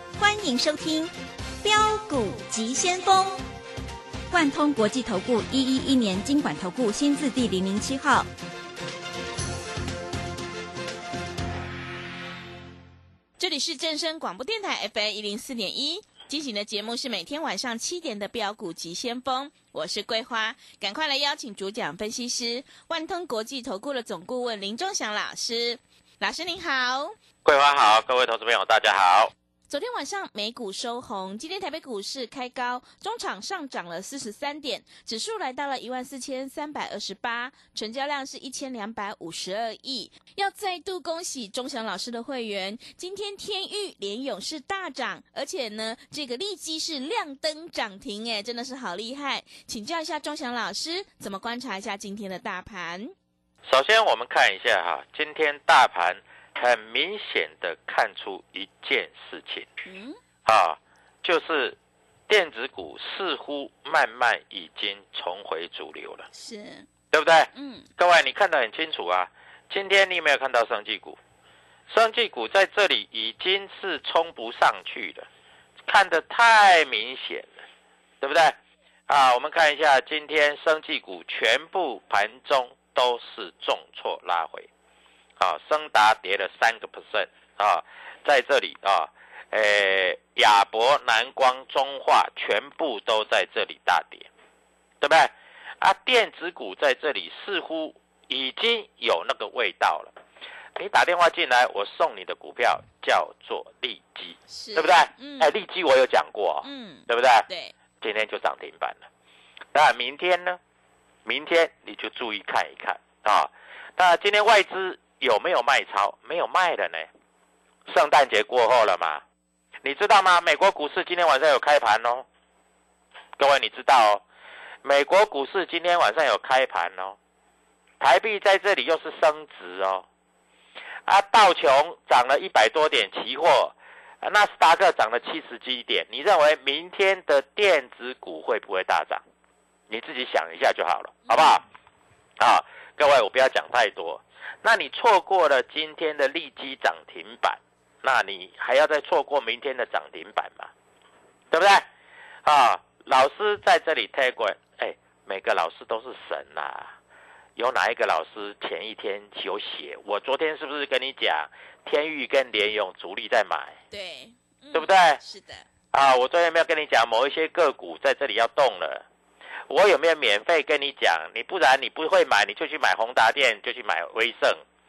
欢迎收听标股急先锋。万通国际投顾一一一年经管投顾新字第零零七号。这里是正声广播电台 FM 一零四点一，进行的节目是每天晚上七点的标股急先锋，我是桂花，赶快来邀请主讲分析师万通国际投顾的总顾问林忠祥老师，老师您好，桂花好，各位投资朋友大家好。昨天晚上美股收红，今天台北股市开高，中场上涨了四十三点，指数来到了一万四千三百二十八，成交量是一千两百五十二亿。要再度恭喜钟祥老师的会员，今天天域连勇是大涨，而且呢，这个利基是亮灯涨停，哎，真的是好厉害。请教一下钟祥老师，怎么观察一下今天的大盘？首先我们看一下哈，今天大盘。很明显的看出一件事情，嗯，啊，就是电子股似乎慢慢已经重回主流了，是，对不对？嗯，各位你看得很清楚啊。今天你有没有看到生技股？生技股在这里已经是冲不上去了，看得太明显了，对不对？啊，我们看一下今天生技股全部盘中都是重挫拉回。啊，升达跌了三个 percent 啊，在这里啊，诶，亚博、南光、中化全部都在这里大跌，对不对？啊，电子股在这里似乎已经有那个味道了。你打电话进来，我送你的股票叫做利基，对不对？嗯。哎，利基我有讲过，嗯，对不对？对。今天就涨停板了。那明天呢？明天你就注意看一看啊。那今天外资。有没有卖超？没有卖的呢。圣诞节过后了嘛？你知道吗？美国股市今天晚上有开盘哦。各位你知道哦？美国股市今天晚上有开盘哦。台币在这里又是升值哦。啊，道琼涨了一百多点，期货，纳斯达克涨了七十几点。你认为明天的电子股会不会大涨？你自己想一下就好了，好不好？啊，各位我不要讲太多。那你错过了今天的利基涨停板，那你还要再错过明天的涨停板吗？对不对？啊，老师在这里推过，哎，每个老师都是神呐。有哪一个老师前一天有写？我昨天是不是跟你讲，天域跟联勇主力在买？对，对不对？是的。啊，我昨天没有跟你讲某一些个股在这里要动了。我有没有免费跟你讲？你不然你不会买，你就去买宏达电，就去买威盛。